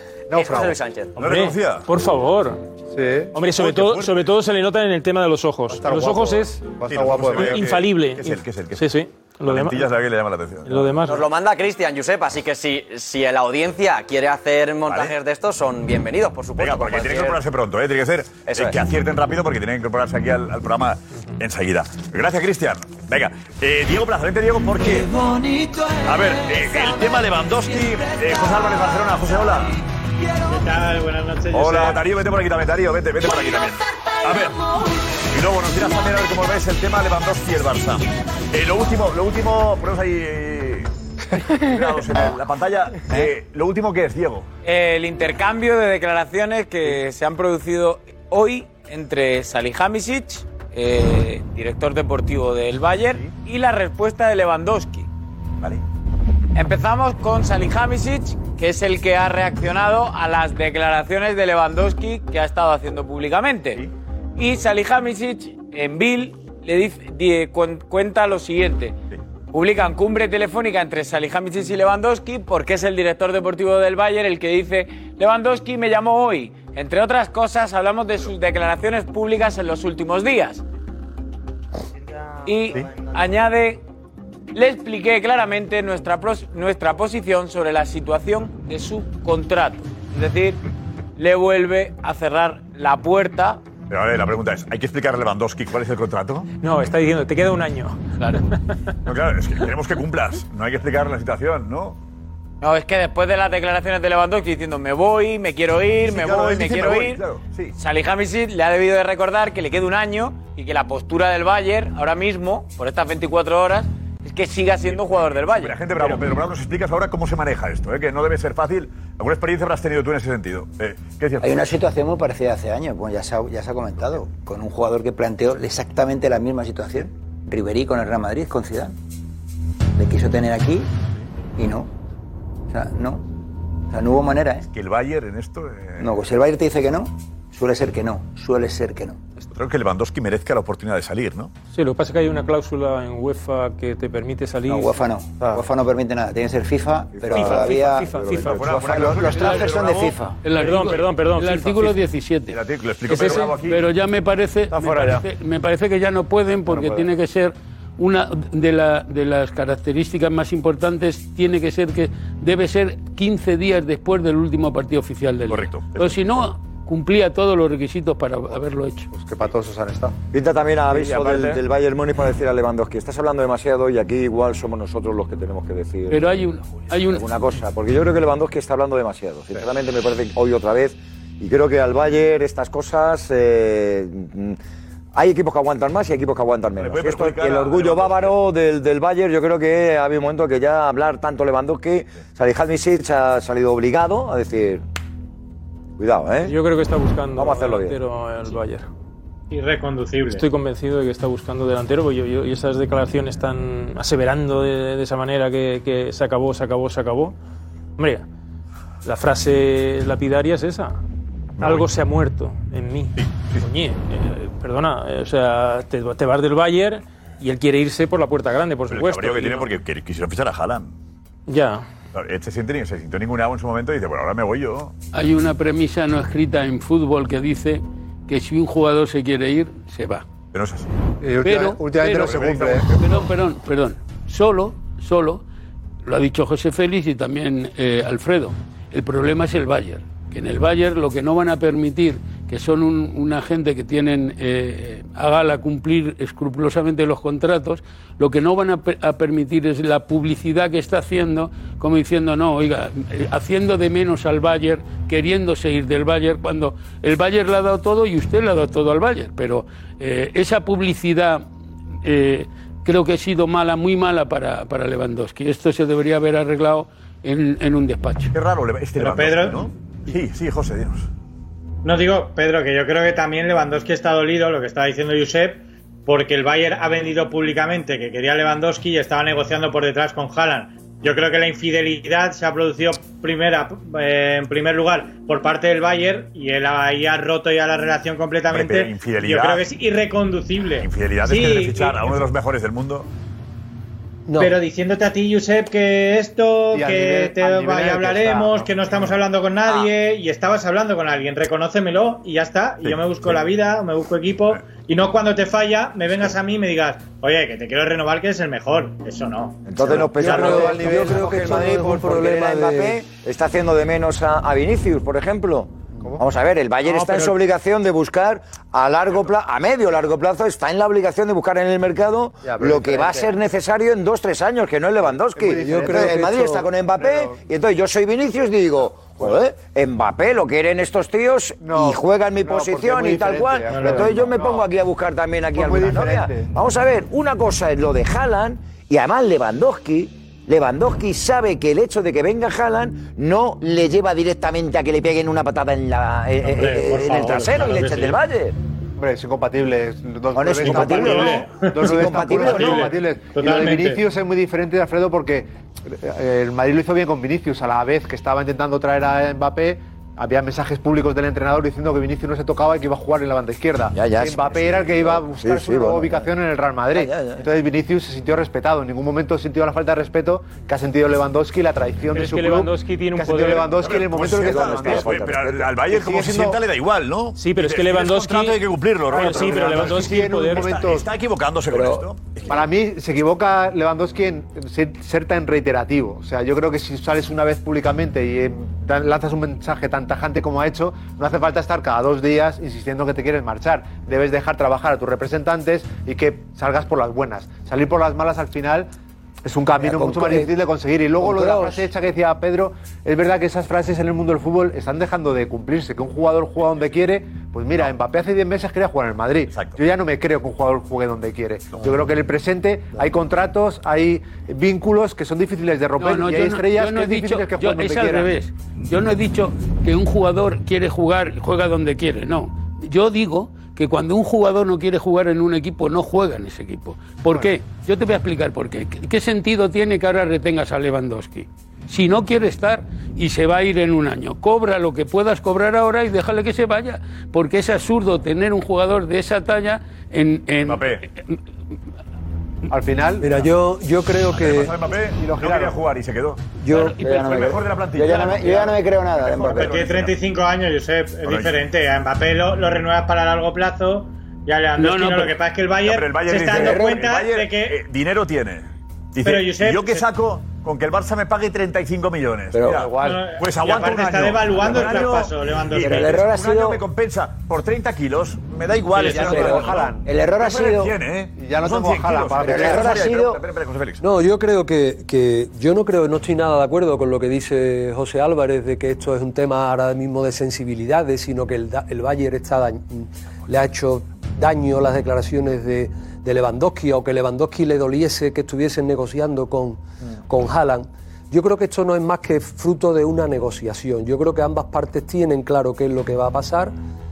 Es José Luis Sánchez. ¿No lo reconocía? por favor. Sí. Hombre, sobre Joder, qué todo, fuerte. sobre todo se le nota en el tema de los ojos. Los ojos es Sí, Bastante no, guapo. ¿eh? se veía que- infalible. ¿Qué es él? ¿Qué es él? ¿Qué es Sí, él? sí. Lo demás. Lentillas la que le llama la atención. Lo demás. Nos lo manda Cristian, Josep, así que si, si la audiencia quiere hacer montajes Vale. de estos, son bienvenidos, por supuesto. Venga, porque como tiene que cualquier- incorporarse pronto, ¿eh? Tiene que ser eh, Eso es. que acierten rápido porque tienen que incorporarse aquí al, al programa enseguida. Gracias, Cristian. Venga, eh, Diego Plaza, vente, Diego, porque. A ver, eh, el tema Lewandowski, eh, José Álvarez Barcelona, José, hola. Buenas noches. Hola, Darío, vete por aquí también, Darío, vete, vete por aquí también. A ver, y luego nos dirás también a ver cómo ves el tema Lewandowski y el Barça. Eh, lo último, lo último, ponemos ahí. eh, grabados en la pantalla. Eh, lo último que es, Diego. El intercambio de declaraciones que se han producido hoy entre Salihamidzic, eh, director deportivo del Bayern, y la respuesta de Lewandowski. Vale. Empezamos con Salihamidzic, que es el que ha reaccionado a las declaraciones de Lewandowski que ha estado haciendo públicamente. Y Salihamidzic en Bill le dice, di- cuen- cuenta lo siguiente. Publican cumbre telefónica entre Salihamidzic y Lewandowski porque es el director deportivo del Bayern el que dice Lewandowski me llamó hoy. Entre otras cosas hablamos de sus declaraciones públicas en los últimos días. Y añade le expliqué claramente nuestra, pros- nuestra posición sobre la situación de su contrato. Es decir, le vuelve a cerrar la puerta. Pero a ver, la pregunta es: ¿hay que explicar a Lewandowski cuál es el contrato? No, está diciendo, te queda un año. Claro. No, claro, es que queremos que cumplas. No hay que explicar la situación, ¿no? No, es que después de las declaraciones de Lewandowski diciendo me voy, me quiero ir, Sí, me claro, voy, él me dice, quiero "Me voy", ir, claro, sí. Salihamidzic le ha debido de recordar que le queda un año y que la postura del Bayern ahora mismo, por estas 24 horas, es que siga siendo jugador del Mira, Bayern. gente bravo, Pedro Bravo, nos explicas ahora cómo se maneja esto, ¿eh? que no debe ser fácil. ¿Alguna experiencia habrás tenido tú en ese sentido? Eh, ¿Qué decías? Hay una situación muy parecida hace años, bueno, ya se, ha, ya se ha comentado, con un jugador que planteó exactamente la misma situación, Ribery con el Real Madrid, con Zidane. Le quiso tener aquí y no. O sea, no. O sea, no hubo manera, ¿eh? Que el Bayern en esto. eh, No, pues si el Bayern te dice que no, suele ser que no, suele ser que no. Creo que Lewandowski merezca la oportunidad de salir, ¿no? Sí, lo que pasa es que hay una cláusula en UEFA que te permite salir. No, UEFA no. UEFA no permite nada, tiene que ser FIFA, pero FIFA, todavía... FIFA, FIFA, Los- FIFA. Fuera- fuera- los, los Pedro trajes son de Bravo. FIFA. El Perdón, perdón, perdón, El FIFA, artículo FIFA. 17. Mira, tío, que lo explico Es Pedro ese, Bravo aquí. pero ya me parece, fuera me, ya. parece me parece que ya no pueden porque tiene que ser una de, la- de las características más importantes tiene que ser que debe ser 15 días después del último partido oficial del Correcto. Pero si no cumplía todos los requisitos para haberlo hecho. Pues qué patosos han estado. Pinta también a aviso aparte- del, del Bayern Múnich para decir a Lewandowski, estás hablando demasiado y aquí igual somos nosotros los que tenemos que decir Pero hay un hay un alguna cosa. Porque yo creo que Lewandowski está hablando demasiado. Sinceramente me parece que hoy otra vez. Y creo que al Bayern estas cosas... eh, mm, hay equipos que aguantan más y hay equipos que aguantan menos. puede Y esto, perjudicar el a orgullo Lewandowski. bávaro del, del Bayern, yo creo que había un momento que ya hablar tanto Lewandowski, Salihamidzic ha salido obligado a decir, cuidado, ¿eh? Yo creo que está buscando Vamos a hacerlo bien. delantero el Bayern. Irreconducible. Estoy convencido de que está buscando delantero, porque yo, yo- y esas declaraciones están aseverando de, de esa manera que, que se acabó, se acabó, se acabó. Hombre, la frase lapidaria es esa. Algo se ha muerto en mí. Coñe, eh, perdona, eh, o sea, te, te vas del Bayern y él quiere irse por la puerta grande, por Pero el supuesto. cabreo que y tiene no- porque quer- quisieron fichar a Haaland. Ya, Claro, Este siente ni- se sintió ningún agua en su momento y dice, bueno, ahora me voy yo. hay una premisa no escrita en fútbol que dice que si un jugador se quiere ir se va. Pero no es así. Y Eh, última- Pero- últimamente pero- no se cumple. ¿eh? Perdón, perdón, perdón. Solo, solo Lo ha dicho José Félix y también eh, Alfredo. El problema es el Bayern. Que en el Bayern lo que no van a permitir, que son un- una gente que tienen eh, a gala cumplir escrupulosamente los contratos, lo que no van a, per- a permitir es la publicidad que está haciendo, como diciendo, no, oiga, eh, haciendo de menos al Bayern, queriéndose ir del Bayern, cuando el Bayern le ha dado todo y usted le ha dado todo al Bayern. Pero eh, esa publicidad eh, creo que ha sido mala, muy mala para, para Lewandowski. Esto se debería haber arreglado en, en un despacho. Qué raro este Pero Pedro, Sí, sí, José, Dios. No digo, Pedro, que yo creo que también Lewandowski está dolido, lo que estaba diciendo Josep, porque el Bayern ha vendido públicamente que quería a Lewandowski y estaba negociando por detrás con Haaland. Yo creo que la infidelidad se ha producido primera, eh, en primer lugar por parte del Bayern y él ahí ha roto ya la relación completamente. Hombre, pero infidelidad. Yo creo que es irreconducible. Fidelidad Sí, es que de fichar y- a uno de los mejores del mundo. Pero diciéndote a ti, Josep, que esto, Y al que nivel- te al nivel en el vaya, que hablaremos, está, Ah. que no estamos hablando con nadie, y estabas hablando con alguien, reconócemelo y ya está. Sí, y yo me busco sí. la vida, me busco equipo, y no cuando te falla, me vengas a mí y me digas, oye, que te quiero renovar, que es el mejor. Eso no. Entonces nos pensamos Yo creo- al yo nivel creo que que el esto no Madrid es un por problema problema de de- Mbappé está haciendo de menos a, a Vinicius, por ejemplo. Vamos a ver, el Bayern No, está en pero- su obligación de buscar a largo plazo, a medio largo plazo, está en la obligación de buscar en el mercado Ya, pero lo que va a diferente. ser necesario en dos, tres años, que no es Lewandowski. Es muy diferente. Yo creo el que Madrid esto- está con Mbappé y entonces yo soy Vinicius y digo, joder, Mbappé lo quieren estos tíos y juegan mi no, porque es posición muy y tal diferente, cual. Alfredo. Pero entonces yo me No. pongo aquí a buscar también aquí Pues muy alguna novia. diferente. Vamos a ver, una cosa es lo de Haaland y además Lewandowski. Lewandowski sabe que el hecho de que venga Haaland no le lleva directamente a que le peguen una patada en, la, eh, eh, por en el favor, trasero claro y le que echen sí. del valle. Hombre, es incompatible. es- Dos Bueno, clubes es tan incompatible, puros, ¿no? Dos Es clubes tan incompatible, puros son ¿no? incompatibles. Y lo de Totalmente. Vinicius es muy diferente de Alfredo porque eh, el Madrid lo hizo bien con Vinicius. A la vez que estaba intentando traer a Mbappé, había mensajes públicos del entrenador diciendo que Vinicius no se tocaba y que iba a jugar en la banda izquierda. Ya, ya, Que sí, Mbappé sí, era el que iba a sí, buscar sí, su nueva bueno, ubicación en el Real Madrid. Ya, ya, ya. Entonces Vinicius se sintió respetado. En ningún momento sintió la falta de respeto que ha sentido Lewandowski, la Pero traición de es su que club, Lewandowski tiene un que ha sentido poder- Lewandowski en el Pues momento en el que está Lewandowski. Pero al- al Bayern, como se sienta, le da igual, ¿no? Sí, pero es que Dice, "Tienes Lewandowski- contrato, hay que cumplirlo, Bueno, Raúl, sí, pero Lewandowski en un poder- momento- está, equivocándose con esto. Para mí se equivoca Lewandowski en ser, ser tan reiterativo. O sea, yo creo que si sales una vez públicamente y eh, dan- lanzas un mensaje tan tajante como ha hecho, no hace falta estar cada dos días insistiendo que te quieres marchar. Debes dejar trabajar a tus representantes y que salgas por las buenas. Salir por las malas al final es un camino Mira, con mucho más Kroos- difícil de conseguir. Y luego con lo de la Kroos. frase hecha que decía Pedro, es verdad que esas frases en el mundo del fútbol están dejando de cumplirse. Que un jugador juega donde quiere, pues mira, Mbappé hace 10 meses quería jugar en el Madrid. Yo ya no me creo que un jugador juegue donde quiere. Yo creo que en el presente hay contratos, hay vínculos que son difíciles de romper y hay yo estrellas yo no que es he dicho- difícil que yo- jueguen donde es al quieran. revés. Yo no he dicho que un jugador quiere jugar y juega donde quiere, no. Yo digo que cuando un jugador no quiere jugar en un equipo, no juega en ese equipo. ¿Por qué? Yo te voy a explicar por qué. ¿Qué- ¿Qué sentido tiene que ahora retengas a Lewandowski? Si no quiere estar y se va a ir en un año, cobra lo que puedas cobrar ahora y déjale que se vaya, porque es absurdo tener un jugador de esa talla en... en Al final... Mira, yo, yo creo Le que... pasó a Mbappé, no quería jugar y se quedó. eh, Yo- Claro, fue el mejor de la plantilla. creo nada de Mbappé. Tiene 35 años, Josep, es Bueno, diferente. A Mbappé lo, lo renuevas para largo plazo. Ya Lewandowski no, No, no, lo pero- que pasa es que el Bayern, pero el Bayern se está dice, dando "El cuenta Bayern, de que eh, dinero tiene. Dice, Pero, Josep, yo que se- saco con que el Barça me pague 35 millones. Pero- Mira, Igual. Pues Y aguanto aparte un está año. devaluando Un el año, traspaso, Lewandowski. y- Pero el y- error ha un sido- año me compensa por 30 kilos, me da igual. Sí, estoy ya, hablando pero de Haaland. el error ha Compra de sido- 100, ¿eh? y ya no Son tengo a 100 Haaland kilos, para- pero el error ha espera, sido- espera, espera, José Félix. No, yo creo que, que yo no creo, no estoy nada de acuerdo con lo que dice José Álvarez de que esto es un tema ahora mismo de sensibilidades, sino que el, da- el Bayern está dañ- le ha hecho daño las declaraciones de, de Lewandowski o que Lewandowski le doliese que estuviesen negociando con, con Haaland. Yo creo que esto no es más que fruto de una negociación. Yo creo que ambas partes tienen claro qué es lo que va a pasar.